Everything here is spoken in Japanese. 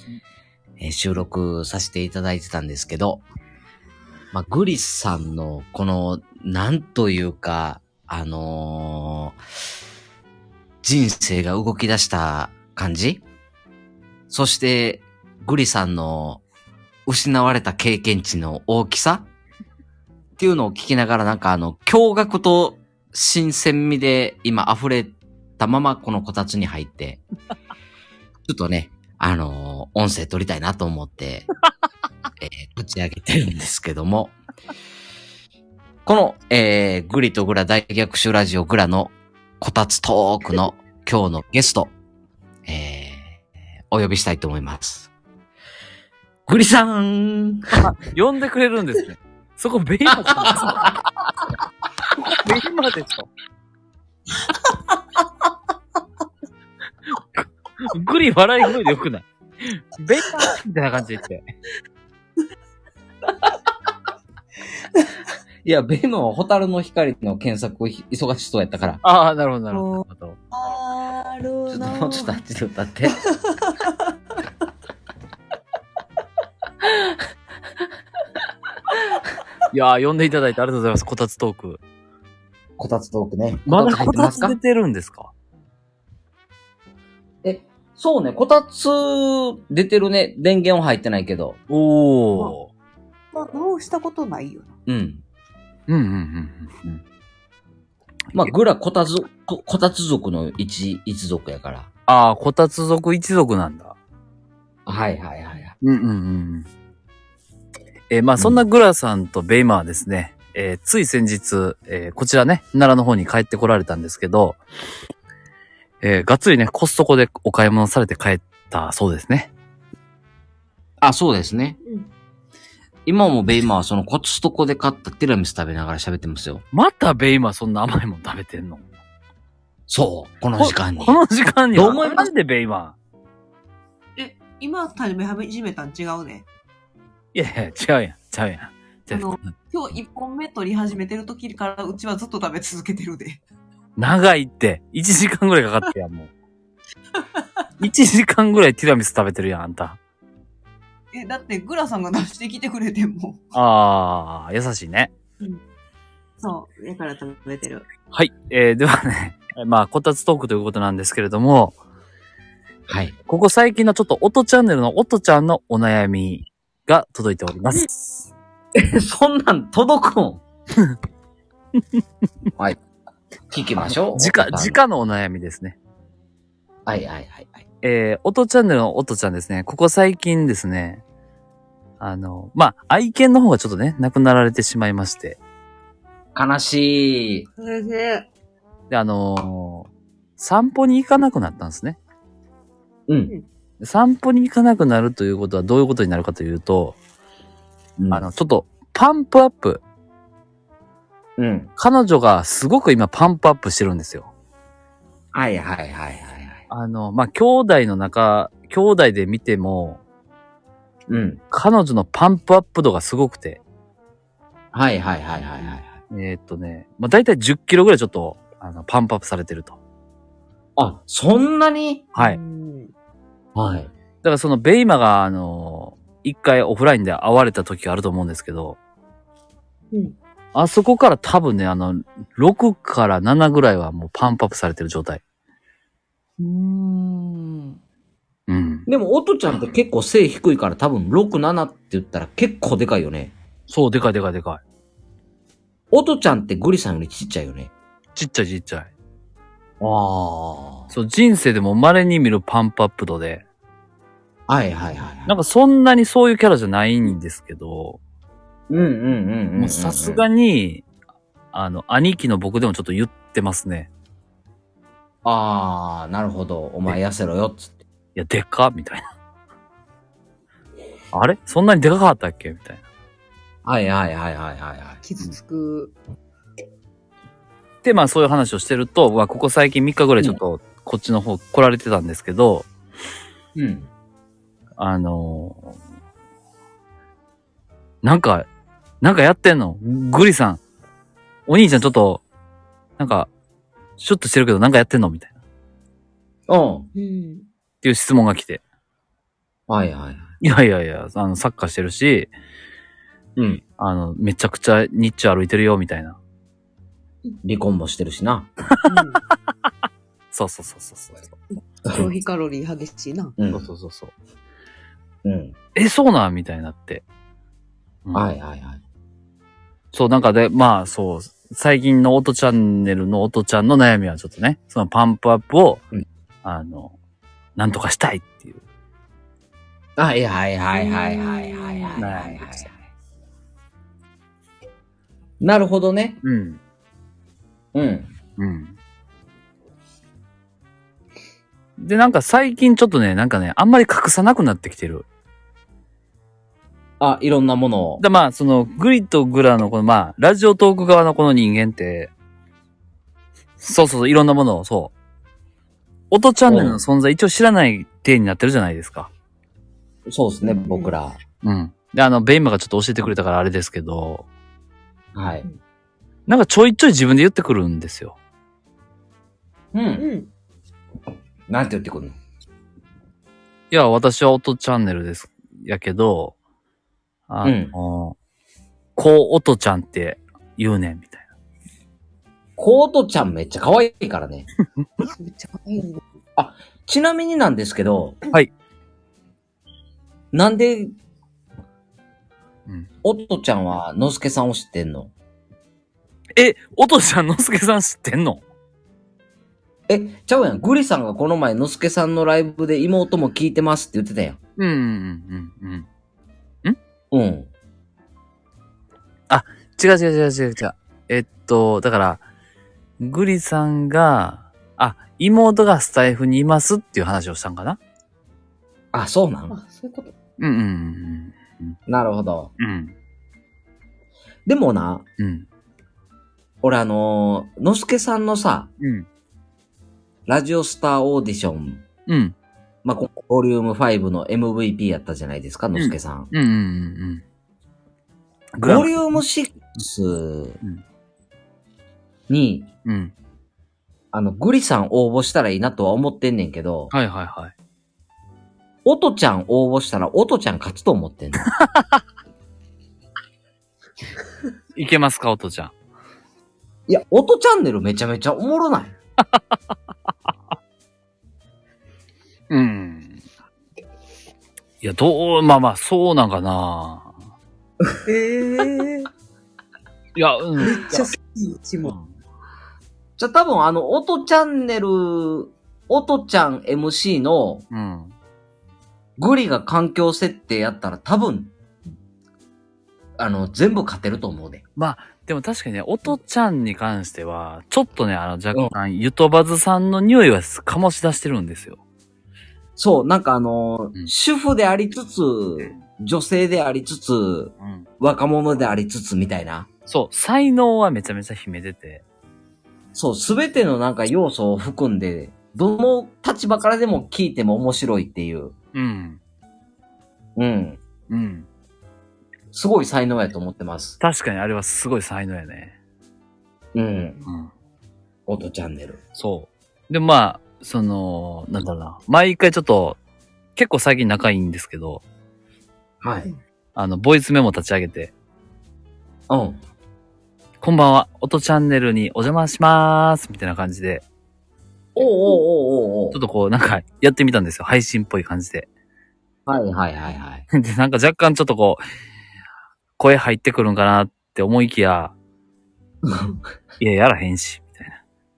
えー収録させていただいてたんですけど、まあ、グリさんの、この、なんというか、あのー人生が動き出した感じそして、グリさんの失われた経験値の大きさっていうのを聞きながら、なんかあの、驚愕と新鮮味で今溢れたままこのこたつに入って、ちょっとね、あのー音声取りたいなと思って、えー立ち上げてるんですけども、この、えー、グリとグラ大逆襲ラジオグラのこたつトークの今日のゲスト、えー、お呼びしたいと思います。グリさん呼んでくれるんですね。そこベイマですかベイマでしょぐり笑い声でよくないベイマみたいな感じで言って。いや、ベノはホタルの光の検索をひ忙しそうやったから、ああ、なるほど、なるほどなるほど。あるちょっとなもうちょっとあっちで歌って。いやー、呼んでいただいてありがとうございます。こたつトーク。 こたつトークね。まだ入こってたますつ出かてるんですかそうね、こたつ出てるね。電源は入ってないけど。おー。まあもうしたことないよな。うん。うんうんうんうん。まあ、グラこたつ、ここたつ族の一、一族やから。ああ、こたつ族一族なんだ。はいはいはいはい。うんうんうん。えーまあそんなグラさんとベイマーはですね、えーつい先日、えーこちらね、奈良の方に帰ってこられたんですけど、えーがっつりね、コストコでお買い物されて帰ったそうですね。あ、そうですね。うん。今もベイマーはそのコツとこで買ったティラミス食べながら喋ってますよ。またベイマーそんな甘いもん食べてんのそう。この 時間にこ。 この時間に。どう思いまなんでベイマーえ、今食べ始めたん違うね。いやいや、違うやん、ちゃうやん。じゃあの今日一本目取り始めてる時からうちはずっと食べ続けてるで。長いって、1時間ぐらいかかってやん、もう。1時間ぐらいティラミス食べてるやん、あんた。え、だってグラさんが出してきてくれてんもん。あー、優しいね。そう。だから食べてる。はい。えー、 ではね、まあ、こたつトークということなんですけれども、はい。ここ最近のちょっと音チャンネルの音ちゃんのお悩みが届いております。 そんなん届く んはい。聞きましょう。直、直のお悩みですね。はいはいはいはい。えー、音チャンネルの音ちゃんですね。ここ最近ですね、あの、まあ、愛犬の方がちょっとね、亡くなられてしまいまして、悲しい。先生。で、あのー散歩に行かなくなったんですね。うん。散歩に行かなくなるということはどういうことになるかというと、うんあの、、ちょっと、パンプアップ、うん。彼女がすごく今パンプアップしてるんですよ。はいはいはいはいはい。あの、まあ、兄弟の中、兄弟で見ても、うん。彼女のパンプアップ度がすごくて、はいはいはいはいはい。えーっとね、まあ、だいたい10キロぐらいちょっと、あの、パンプアップされてると。あ、そんなにはい。だうんはい。からそのベイマが、あの、一回オフラインで会われた時があると思うんですけど、うん。あそこから多分ね、あの、6から7ぐらいはもうパンプアップされてる状態。うん。うん。でも、おとちゃんって結構背低いから多分6、7って言ったら結構でかいよね。そう、でかいでかいでかい。おとちゃんってグリさんよりちっちゃいよね。ちっちゃいちっちゃい。あそう、人生でも稀に見るパンプアップ度で、あ。はいはいはい。なんかそんなにそういうキャラじゃないんですけど、うんうんうんうんうん。もうさすがに。に、あの、兄貴の僕でもちょっと言ってますね。ああ、なるほど。お前痩せろよ、つって。いや、でかっみた いな。あれそんなにでかかったっけみたいな。はいはいはいはいはいはい。傷つく。で、まあそういう話をしてると、まあここ最近3日ぐらいちょっとこっちの方来られてたんですけど、うん。あのーなんか、なんかやってんのグリさん。お兄ちゃんちょっと、なんか、シュッとしてるけどなんかやってんのみたいな。っうん。うん。ていう質問が来て。はいはいはい。いやいやいや、あの、サッカーしてるし、うん。あの、めちゃくちゃ日中歩いてるよ、みたいな。離婚もしてるしな。そうそうそうそうそう。消費カロリー激しいな。うそうそん。うそうそう。うん。え、そうなんみたいになって。うんはいはいはい。そう、なんかで、まあそう、最近のオトチャンネルのオトちゃんの悩みはちょっとね、そのパンプアップを、うんあの、なんとかしたいっていう。はいはいはいはいはいはいはいはいはい。なるほどね。うん。うん。うん。で、なんか最近ちょっとね、なんかね、あんまり隠さなくなってきてる。あ、いろんなものを。だまあ、その、グリとグラのこの、まあ、ラジオトーク側のこの人間って、そうそうそう、いろんなものを、そう。オトチャンネルの存在一応知らない体になってるじゃないですか。そうですね、うん僕ら。うん。で、あの、ベイマがちょっと教えてくれたからあれですけど、はい。なんかちょいちょい自分で言ってくるんですよ。う。うんん。なんて言ってくるのいや、私は音チャンネルです。やけど、あの、こう音ちゃんって言うねん、みたいコートちゃんめっちゃ可愛いからね。めっちゃ可愛いね。ちなみになんですけど。はい。なんで、な。うん。おっとちゃんは、のすけさんを知ってんのえ、音ちゃんのすけさん知ってんのえ、ちゃうやん。グリさんがこの前、のすけさんのライブで妹も聞いてますって言ってたやん。うん、うん、うん、うん。うん。違う違う違う違う違う。えっと、だから、グリさんが、あ、妹がスタイフにいますっていう話をしたんかなあ、そうなんあ、そういうこと。うん、うん、なるほど。うん。うん、でもな、うん、俺あのー、のすけさんのさ、うん、ラジオスターオーディション、うん。まあ、こボリューム5の MVP やったじゃないですか、のすけさん。うんうんうんうん。ボリューム6んに、うん。あの、グリさん応募したらいいなとは思ってんねんけど、はいはいはい。オトちゃん応募したらオトちゃん勝つと思ってんの。 いけますか、おとちゃん。いや、オトチャンネルめちゃめちゃおもろない。うん。いや、どう、まあまあ、そうなんかな。ええめっいや、うん。いちゃ好き、うちやも。じゃあ多分あの、オトチャンネル、オトちゃん MC のうん。グリが環境設定やったら多分、あの、全部勝てると思うで。でも確かにね、おとちゃんに関しては、ちょっとね、あの、若干、ゆとばずさんの匂いは醸し出してるんですよ。そう、なんかあの、うん主婦でありつつ、女性でありつつ、うん。若者でありつつみたいな。そう、才能はめちゃめちゃ秘めてて。そう、すべてのなんか要素を含んで、どの立場からでも聞いても面白いっていう。うん。うん。うん。すごい才能やと思ってます。確かにあれはすごい才能やね。うん。うん。オトチャンネル。そう。で、まあ、その、なんだろうな。毎回ちょっと、結構最近仲いいんですけど、はい。あの、ボイスメモ立ち上げて、うん。こんばんは、音チャンネルにお邪魔しまーす、みたいな感じで、おうおうおうおうおうちょっとこう、なんか、やってみたんですよ。配信っぽい感じで。はいはいはいはい。で、なんか若干ちょっとこう、声入ってくるんかなって思いきや、いや、やらへんし、